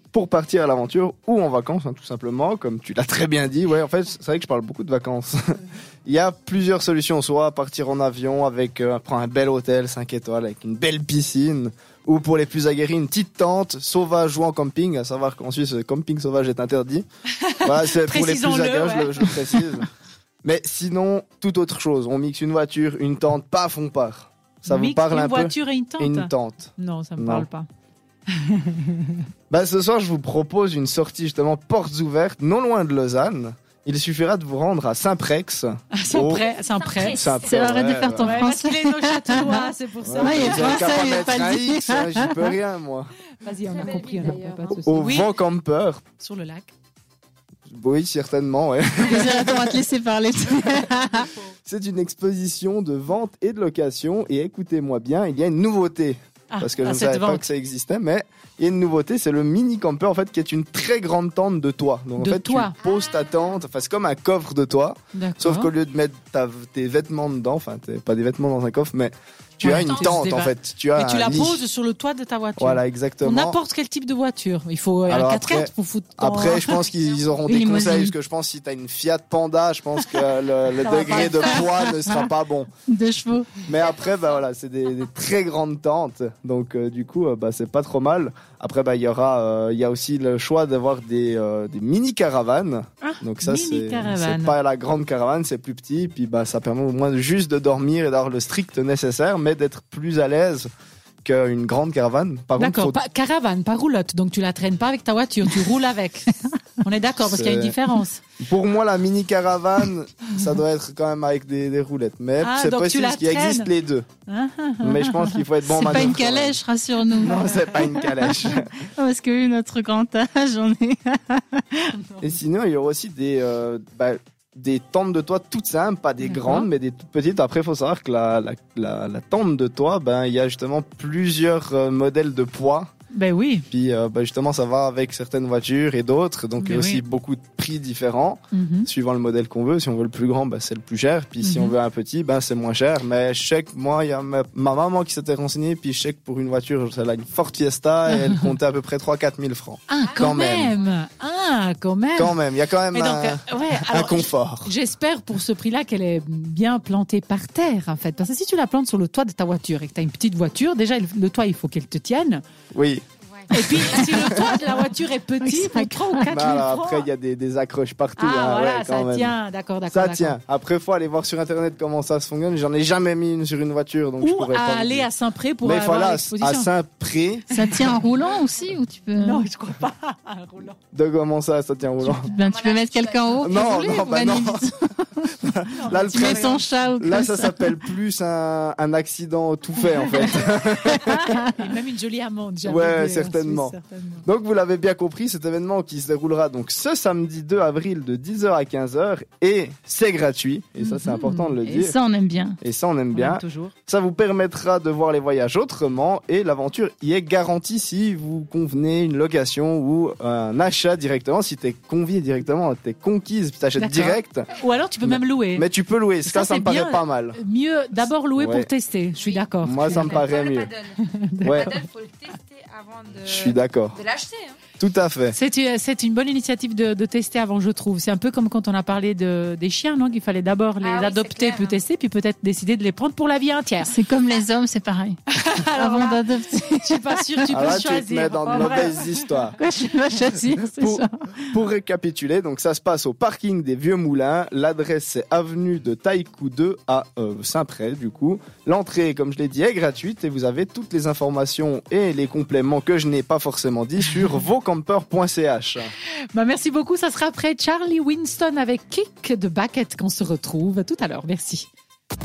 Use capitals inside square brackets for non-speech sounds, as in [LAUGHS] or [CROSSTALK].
Pour partir à l'aventure ou en vacances, hein, tout simplement, comme tu l'as très bien dit. Ouais, en fait, c'est vrai que je parle beaucoup de vacances. [LAUGHS] Il y a plusieurs solutions, soit partir en avion avec euh, prendre un bel hôtel 5 étoiles avec une belle piscine, ou pour les plus aguerris, une petite tente sauvage ou en camping, à savoir qu'en Suisse, le camping sauvage [LAUGHS] est interdit. Voilà, c'est pour les plus Précisons-le, aguerris, je, ouais. le, je le précise. [LAUGHS] Mais sinon, toute autre chose, on mixe une voiture, une tente, paf, on part. Ça vous Mix, parle une un peu voiture et une tente Une tente. Non, ça me Non. parle pas. [LAUGHS] Bah, ce soir, je vous propose une sortie justement portes ouvertes, non loin de Lausanne. Il suffira de vous rendre à Saint-Prex. Ah, Sans Oh. prêt, sans prêt. C'est un peu, C'est vrai de ouais, faire ton ouais. Ouais, parce français. qu'il est neuchâtelois, c'est pour ça. Ouais, il y a vous pas êtes ça, capable il de a mettre pas un dit. X, hein, j'y peux rien, [LAUGHS] moi. Vas-y, on Très a belle compris, vie, on a d'ailleurs. pas de souci. Au Oui, vent camper. sur le lac. Oui, certainement, ouais. on va te laisser parler. C'est une exposition de vente et de location. Et écoutez-moi bien, il y a une nouveauté. Ah, Parce que je à ne cette savais pas vente. que ça existait, mais il y a une nouveauté, c'est le mini camper en fait qui est une très grande tente de toit. Donc De en fait toit. tu poses ta tente, enfin c'est comme un coffre de toit, Sauf D'accord. qu'au lieu de mettre ta- tes vêtements dedans, enfin t'es- pas des vêtements dans un coffre, mais tu Ouais, as une tente, tente c'est en pas- fait. Tu as Et tu un la lit. poses sur le toit de ta voiture. Voilà, Ou exactement. N'importe quel type de voiture. Il faut euh, Alors un après- 4x4 pour foutre. ton- [LAUGHS] Après, je pense qu'ils auront Une des limousine. conseils, parce que je pense que si t'as une Fiat Panda, je pense que le, le Ça va degré pas de poids ne sera pas bon. Deux chevaux. Mais après, bah voilà, c'est des, des très grandes tentes, donc euh, du coup, euh, bah c'est pas trop mal. Après, bah il y aura, euh, il y a aussi le choix d'avoir des, euh, des mini caravanes. Ah, Donc ça, mini c'est caravane. c'est pas la grande caravane, c'est plus petit. Puis bah, ça permet au moins de- juste de dormir et d'avoir le strict nécessaire, mais d'être plus à l'aise qu'une grande caravane. Par contre, D'accord, faut- pas, caravane, pas roulotte. Donc tu la traînes pas avec ta voiture, tu roules avec. On est d'accord, parce qu'il y a une C'est- différence. pour moi, la mini caravane, ça doit être quand même avec des, des roulettes. Mais Ah, c'est donc tu possible la parce qu'il existe traînes. les deux. Hein Mais je pense qu'il faut être bon. c'est pas manœuvre une quand même. calèche, rassure-nous. Ah, Non, c'est pas [LAUGHS] une calèche. Parce que vu notre grand âge, on est. [LAUGHS] Et sinon, il y aura aussi des, euh, bah, des tentes de toit toutes simples, pas des D'accord. grandes, mais des toutes petites. Après, il faut savoir que la, la, la- la tente de toit, ben, il y a justement plusieurs euh, modèles de poids. Ben oui. Puis euh, bah, justement, ça va avec certaines voitures et d'autres. Donc il y a Mais aussi oui. beaucoup de prix différents, Mhm. suivant le modèle qu'on veut. Si on veut le plus grand, bah, c'est le plus cher. Puis si Mhm. on veut un petit, bah, c'est moins cher. Mais je sais que moi, il y a ma, ma maman qui s'était renseignée. Puis je sais que pour une voiture, elle a une Ford Fiesta et elle [LAUGHS] comptait à peu près 3-4 000 francs. Ah, quand, Quand même. même. Ah, quand même. Quand même, il y a quand même Mais donc, un, euh, ouais, un alors, confort. J'espère pour ce prix-là qu'elle est bien plantée par terre, en fait. Parce que si tu la plantes sur le toit de ta voiture et que tu as une petite voiture, déjà, il- le toit, il faut qu'elle te tienne. Oui. Et puis, si le toit de la voiture est petit, pour Cinq. 3 ou 4 000 Bah, alors, francs. après, il y a des, des accroches partout. Ah, hein, voilà, ouais, quand ça même. tient. D'accord, d'accord. Ça d'accord. tient. Après, faut aller voir sur internet comment ça se fonctionne. J'en ai jamais mis une sur une voiture, donc je Ou pourrais à pas vous aller dire. à Saint-Pré pour Mais avoir voilà, à l'exposition. Saint-Pré, Ça tient en roulant aussi ou tu peux. Non, je crois pas. [LAUGHS] Un roulant. de comment ça, ça tient roulant. Ben, tu peux mettre quelqu'un en haut. pour Non, rouler, non, ou bah un non. hélice. Là, le [LAUGHS] Tu mets problème- ton chat ou Là, comme ça ça. s'appelle plus un, un accident tout fait, [LAUGHS] en fait. Et même une jolie amende, j'avais Ouais, vu en certainement. Suisse, certainement. Donc, vous l'avez bien compris, cet événement qui se déroulera donc ce samedi 2 avril de 10h à 15h et c'est gratuit. Et ça, c'est Mhm. important de le Et dire. ça, on aime bien. Et ça, on aime On bien. aime toujours. Ça vous permettra de voir les voyages autrement et l'aventure y est garantie si vous convenez une location ou un achat directement. Si t'es convié directement, t'es conquise, t'achètes D'accord. direct. Ou alors, tu peux même louer. Mais tu peux louer. Ça, Ça, ça, c'est me paraît bien. pas mal. Mieux d'abord louer Ouais. pour tester, je suis d'accord. Moi, ça me paraît Comme mieux. Le paddle. Le [LAUGHS] Ouais. paddle, faut le tester avant de, Je suis d'accord. de l'acheter. hein. Tout à fait. C'est une, c'est une bonne initiative de, de tester avant, je trouve. C'est un peu comme quand on a parlé de, des chiens, non Qu'il fallait d'abord les Ah oui, c'est adopter, clair, puis hein. tester, puis peut-être décider de les prendre pour la vie entière. C'est comme les hommes, c'est pareil. Avant d'adopter. Je suis pas sûre, tu Ah peux là, tu choisir. te mets dans de En vrai. mauvaises histoires. Quoi, je vais choisir, c'est Pour- ça. Pour récapituler, donc ça se passe au parking des Vieux Moulins. L'adresse c'est avenue de Taïkou 2 à euh, Saint-Pré, du coup. L'entrée, comme je l'ai dit, est gratuite et vous avez toutes les informations et les compléments que je n'ai pas forcément dit sur [LAUGHS] vaucampeurs.ch. Bah, merci beaucoup, ça sera après Charlie Winston avec Kick de Bucket qu'on se retrouve tout à l'heure. Merci.